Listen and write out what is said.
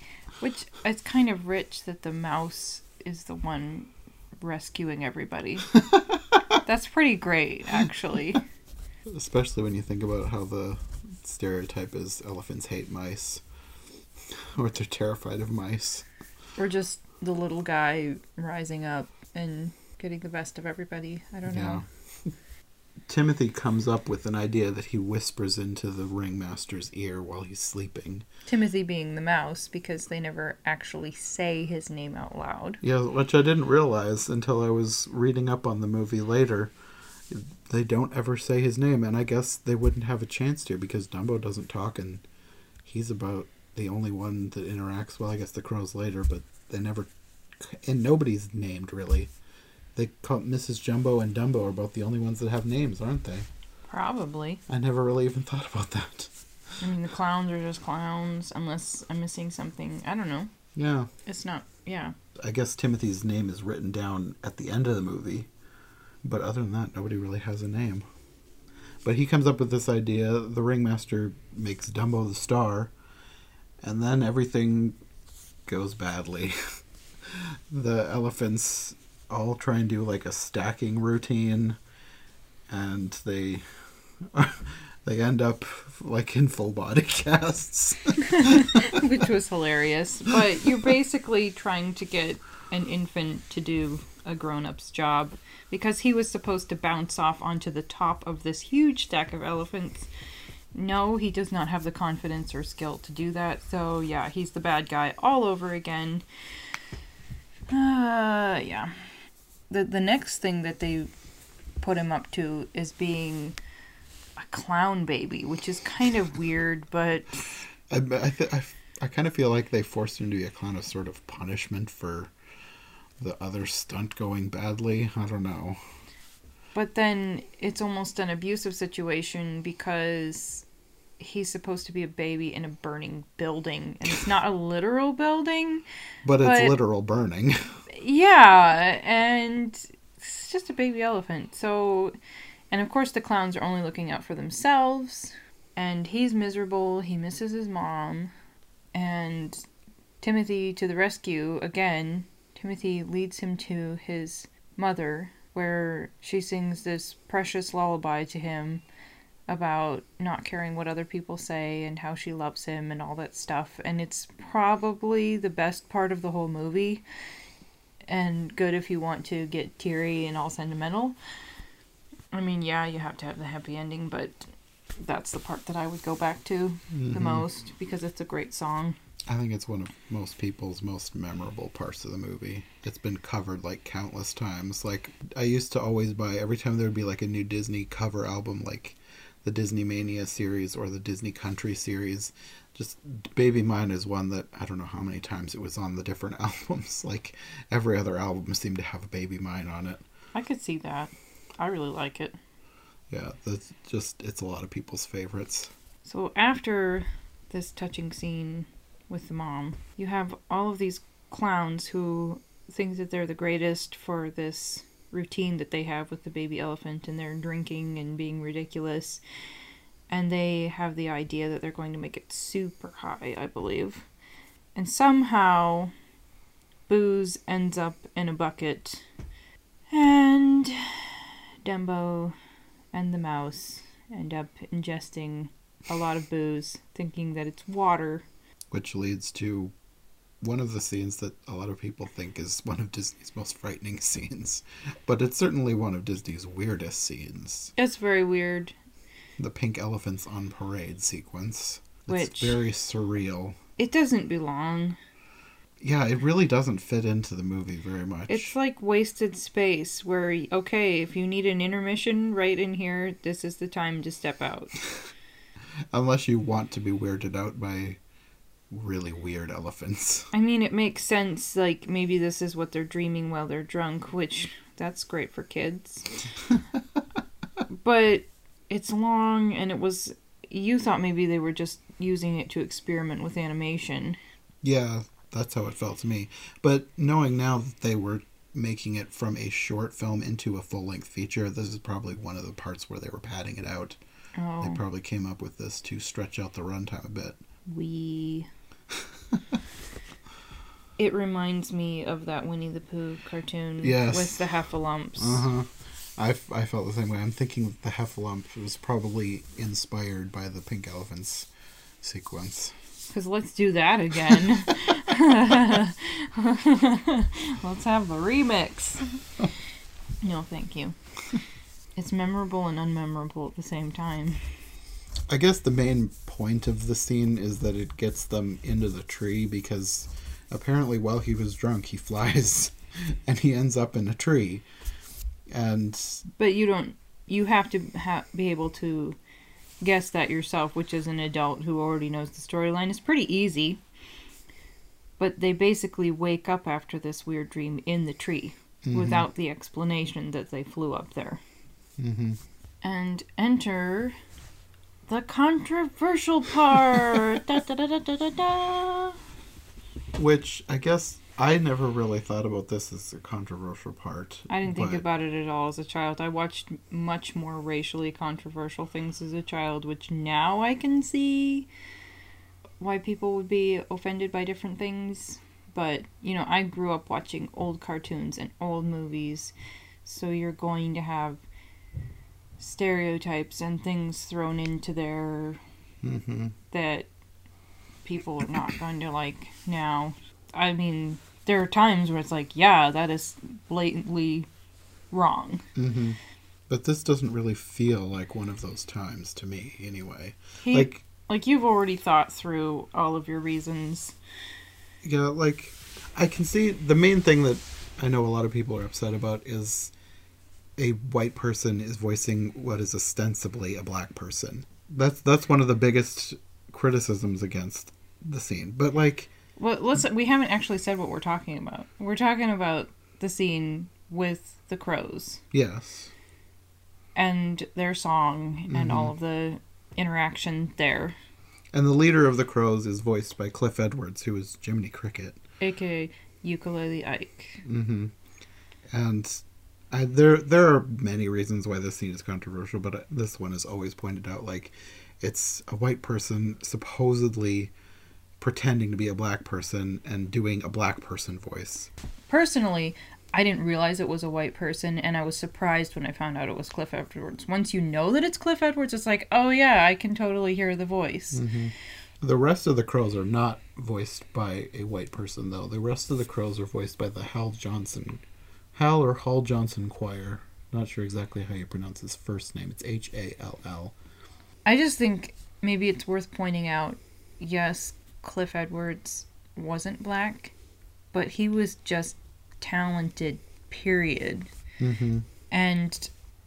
Which it's kind of rich that the mouse is the one rescuing everybody. That's pretty great, actually. Especially when you think about how the stereotype is elephants hate mice, or they're terrified of mice. Or just the little guy rising up and getting the best of everybody. I don't know. Timothy comes up with an idea that he whispers into the ringmaster's ear while he's sleeping. Timothy being the mouse because they never actually say his name out loud. Yeah, which I didn't realize until I was reading up on the movie later. They don't ever say his name, and I guess they wouldn't have a chance to because Dumbo doesn't talk, and he's about the only one that interacts. Well, I guess the crows later, but they never. And nobody's named really. They call Mrs. Jumbo and Dumbo are both the only ones that have names, aren't they? Probably. I never really even thought about that. I mean, the clowns are just clowns, unless I'm missing something. I don't know. Yeah, It's not. Yeah. I guess Timothy's name is written down at the end of the movie, but other than that, nobody really has a name. But he comes up with this idea. The ringmaster makes Dumbo the star, and then everything goes badly. the elephants all try and do like a stacking routine, and they they end up like in full body casts. Which was hilarious. But you're basically trying to get an infant to do a grown up's job because he was supposed to bounce off onto the top of this huge stack of elephants. No, he does not have the confidence or skill to do that. So, yeah, he's the bad guy all over again. Uh, yeah. The the next thing that they put him up to is being a clown baby, which is kind of weird, but I, I, th- I, I kind of feel like they forced him to be a clown of sort of punishment for the other stunt going badly. I don't know. But then it's almost an abusive situation because he's supposed to be a baby in a burning building. And it's not a literal building. But it's literal burning. Yeah, and it's just a baby elephant. So, and of course, the clowns are only looking out for themselves. And he's miserable. He misses his mom. And Timothy to the rescue again. Timothy leads him to his mother, where she sings this precious lullaby to him about not caring what other people say and how she loves him and all that stuff. And it's probably the best part of the whole movie and good if you want to get teary and all sentimental. I mean, yeah, you have to have the happy ending, but that's the part that I would go back to the Mhm. most because it's a great song. I think it's one of most people's most memorable parts of the movie. It's been covered like countless times. Like I used to always buy every time there would be like a new Disney cover album, like the Disney Mania series or the Disney Country series. Just Baby Mine is one that I don't know how many times it was on the different albums. Like every other album seemed to have a Baby Mine on it. I could see that. I really like it. Yeah, that's just it's a lot of people's favorites. So after this touching scene with the mom, you have all of these clowns who think that they're the greatest for this routine that they have with the baby elephant and they're drinking and being ridiculous. And they have the idea that they're going to make it super high, I believe. And somehow booze ends up in a bucket. And Dumbo and the mouse end up ingesting a lot of booze, thinking that it's water. Which leads to one of the scenes that a lot of people think is one of Disney's most frightening scenes, but it's certainly one of Disney's weirdest scenes. It's very weird. The pink elephants on parade sequence. Which- It's very surreal. It doesn't belong. Yeah, it really doesn't fit into the movie very much. It's like wasted space where, okay, if you need an intermission right in here, this is the time to step out. Unless you want to be weirded out by really weird elephants. I mean, it makes sense. Like, maybe this is what they're dreaming while they're drunk, which that's great for kids. but it's long, and it was. You thought maybe they were just using it to experiment with animation. Yeah, that's how it felt to me. But knowing now that they were making it from a short film into a full length feature, this is probably one of the parts where they were padding it out. Oh. They probably came up with this to stretch out the runtime a bit. we. it reminds me of that Winnie the Pooh cartoon Yes. with the heffalumps. Uh huh. I felt the same way. I'm thinking that the Heffalump was probably inspired by the Pink Elephants sequence. Because let's do that again. let's have the remix. No, thank you. It's memorable and unmemorable at the same time. I guess the main point of the scene is that it gets them into the tree because apparently while he was drunk he flies and he ends up in a tree. And But you don't. You have to ha- be able to guess that yourself, which is an adult who already knows the storyline. It's pretty easy. But they basically wake up after this weird dream in the tree without the explanation that they flew up there. mhm. and enter the controversial part. da, da, da, da, da, da, da. which I guess I never really thought about this as a controversial part. I didn't think but- about it at all as a child. I watched much more racially controversial things as a child, which now I can see why people would be offended by different things. But, you know, I grew up watching old cartoons and old movies, so you're going to have stereotypes and things thrown into there Mhm. that people are not going to like now. I mean, there are times where it's like, yeah, that is blatantly wrong. Mhm. But this doesn't really feel like one of those times to me, anyway. He, Like, like you've already thought through all of your reasons. yeah, like I can see the main thing that I know a lot of people are upset about is a white person is voicing what is ostensibly a black person. That's that's one of the biggest criticisms against the scene. But like, Well, let's. We haven't actually said what we're talking about. We're talking about the scene with the crows yes, and their song and all of the interaction there, and the leader of the crows is voiced by Cliff Edwards, who is Jiminy Cricket. aka Ukulele Ike. Mm-hmm. And I, there there are many reasons why this scene is controversial, but uh, this one is always pointed out. Like, it's a white person supposedly pretending to be a black person and doing a black person voice. Personally, I didn't realize it was a white person, and I was surprised when I found out it was Cliff Edwards. Once you know that it's Cliff Edwards, it's like, oh yeah, I can totally hear the voice. The rest of the crows are not voiced by a white person, though. The rest of the crows are voiced by the Hal Johnson, Hal or Hall Johnson Choir. Not sure exactly how you pronounce his first name. It's H A L L. I just think maybe it's worth pointing out yes, Cliff Edwards wasn't black, but he was just talented, period. Mm-hmm. And